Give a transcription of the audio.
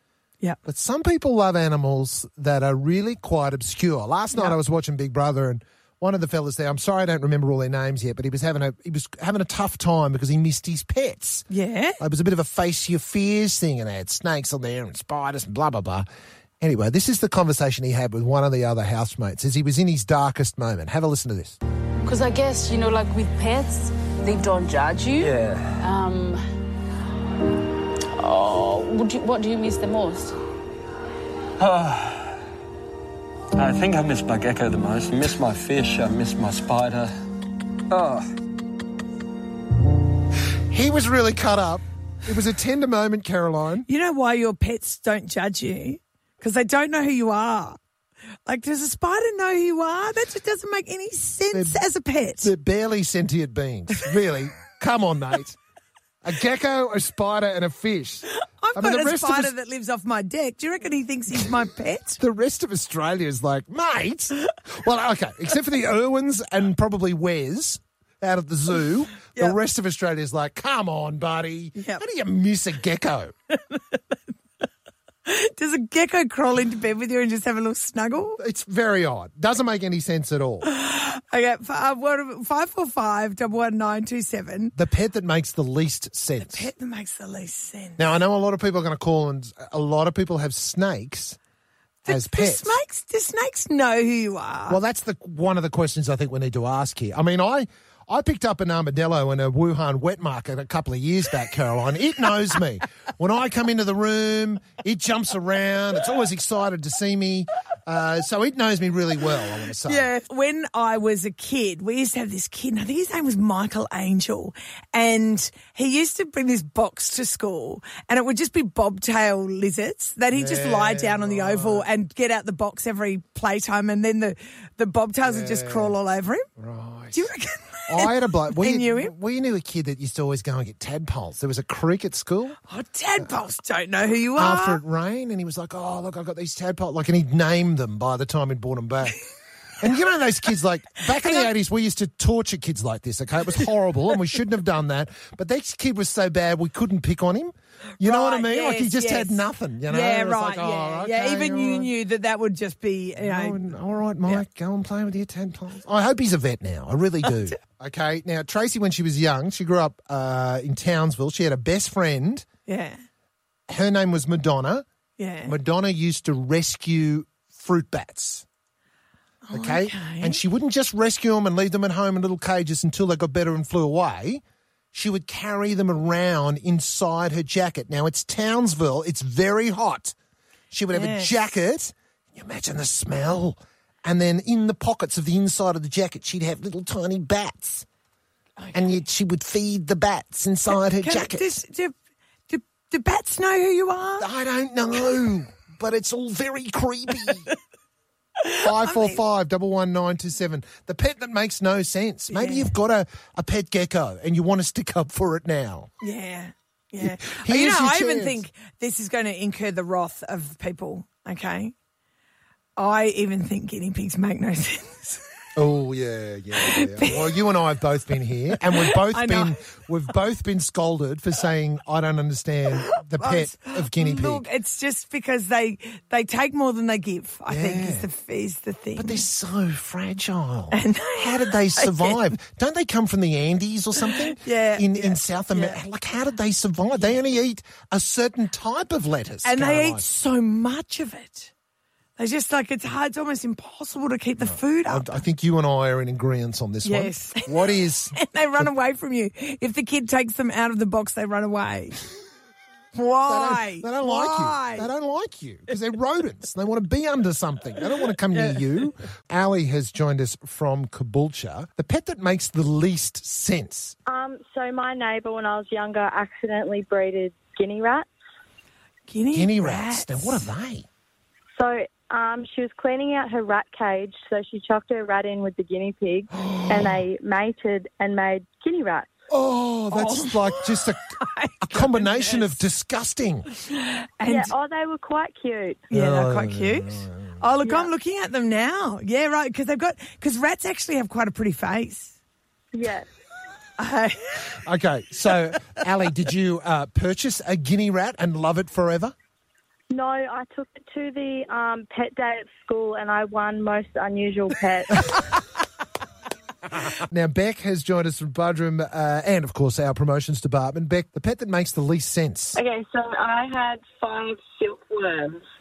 Yeah. But some people love animals that are really quite obscure. Last night Yeah. I was watching Big Brother and one of the fellas there, I'm sorry I don't remember all their names yet, but he was having a he was having a tough time because he missed his pets. Yeah. It was a bit of a face your fears thing and they had snakes on there and spiders and blah blah blah. Anyway, this is the conversation he had with one of the other housemates as he was in his darkest moment. Have a listen to this. Because I guess, you know, like with pets, they don't judge you. Yeah. Um, oh, would you, what do you miss the most? I think I miss my gecko the most. I miss my fish. I miss my spider. Oh, He was really cut up. It was a tender moment, Caroline. You know why your pets don't judge you? Because they don't know who you are. Like, does a spider know who you are? That just doesn't make any sense They're- as a pet. They're barely sentient beings. Really. Come on, Nate. A gecko, a spider, and a fish. I've I mean, got the a rest of spider us- that lives off my deck. Do you reckon he thinks he's my pet? The rest of Australia is like, mate. Well, okay, except for the Irwins and probably Wes out of the zoo. The Yep. rest of Australia is like, come on, buddy. Yep. How do you miss a gecko? Does a gecko crawl into bed with you and just have a little snuggle? It's very odd. Doesn't make any sense at all. Okay, f- uh, what- 545 11927. The pet that makes the least sense. Pet that makes the least sense. Now, I know a lot of people are going to call, and a lot of people have snakes as Do pets. snakes, do snakes know who you are? Well, that's the one of the questions I think we need to ask here. I mean, I I picked up an armadillo in a Wuhan wet market a couple of years back, Caroline. It knows me. When I come into the room, it jumps around. It's always excited to see me. Uh, so it knows me really well. I want to say. Yeah. When I was a kid, we used to have this kid, and I think his name was Michael Angel. And he used to bring this box to school, and it would just be bobtail lizards. Then he'd just lie down on the oval and get out the box every playtime, and then the, the bobtails would just crawl all over him. Right. Do you reckon? I had a bloke. They We knew him. We knew a kid that used to always go and get tadpoles. There was a creek at school. Oh, Uh, tadpoles don't know who you are. after it rained, and he was like, "Oh, look, I've got these tadpoles." Like, and he'd name them by the time he'd brought them back. And you know those kids, like back in the eighties, we used to torture kids like this. Okay, it was horrible, and we shouldn't have done that. But this kid was so bad, we couldn't pick on him. You know what I Right, mean? like he yes, just had yes. nothing. You know? Yeah, It was like, right. "Oh, yeah, okay, yeah. Even all you right." knew that that would just be, you know, Oh, all right, Mike, go and play with your tadpoles. I hope he's a vet now. I really do. okay, now Tracy, when she was young, she grew up uh, in Townsville. She had a best friend. yeah, Her name was Madonna. yeah. Madonna used to rescue fruit bats. Okay? Oh, okay. And she wouldn't just rescue them and leave them at home in little cages until they got better and flew away. She would carry them around inside her jacket. Now, it's Townsville, it's very hot. She would have Yes. a jacket. Can You imagine the smell. And then in the pockets of the inside of the jacket, she'd have little tiny bats. And yet she would feed the bats inside her Can- jacket. does- do, do, do bats know who you are? I don't know, but it's all very creepy. Five four five double one nine two seven. The pet that makes no sense. Maybe you've got a, a pet gecko and you want to stick up for it now. Yeah. Yeah. Here's you know, your I even chance. think this is going to incur the wrath of people, okay? I even think guinea pigs make no sense. Oh yeah, yeah, yeah. well, you and I have both been here, and we've both I know. been we've both been scolded for saying I don't understand the pet of guinea pig. Look, it's just because they they take more than they give, I think, is the, is the thing. But they're so fragile. How did they survive? Don't they come from the Andes or something? Yeah, In yeah, in South America. Like how did they survive? They only eat a certain type of lettuce. and they Caroline. eat so much of it. They just like, it's hard, it's almost impossible to keep the food I, up. I think you and I are in agreement on this Yes. one. What is and they run away from you. If the kid takes them out of the box, they run away. Why? They don't, they don't Why? like you. They don't like you because they're rodents. they want to be under something. They don't want to come near you. Ali has joined us from Caboolture. The pet that makes the least sense. Oh, Um, so my neighbour, when I was younger, accidentally breeded guinea rats. Guinea, Guinea rats. Now, what are they? So um, she was cleaning out her rat cage, so she chucked her rat in with the guinea pig, and they mated and made guinea rats. Oh, that's like just a, a combination of disgusting. And yeah, oh, they were quite cute. Yeah, they're quite cute. Oh, look, I'm looking at them now. Yeah, right, because they've got because rats actually have quite a pretty face. Yeah. I, Okay, so Ali, did you uh, purchase a guinea rat and love it forever? No, I took it to the um, pet day at school and I won most unusual pet. Now, Beck has joined us from Budrum uh, and, of course, our promotions department. Beck, the pet that makes the least sense. Okay, so I had five silkworms.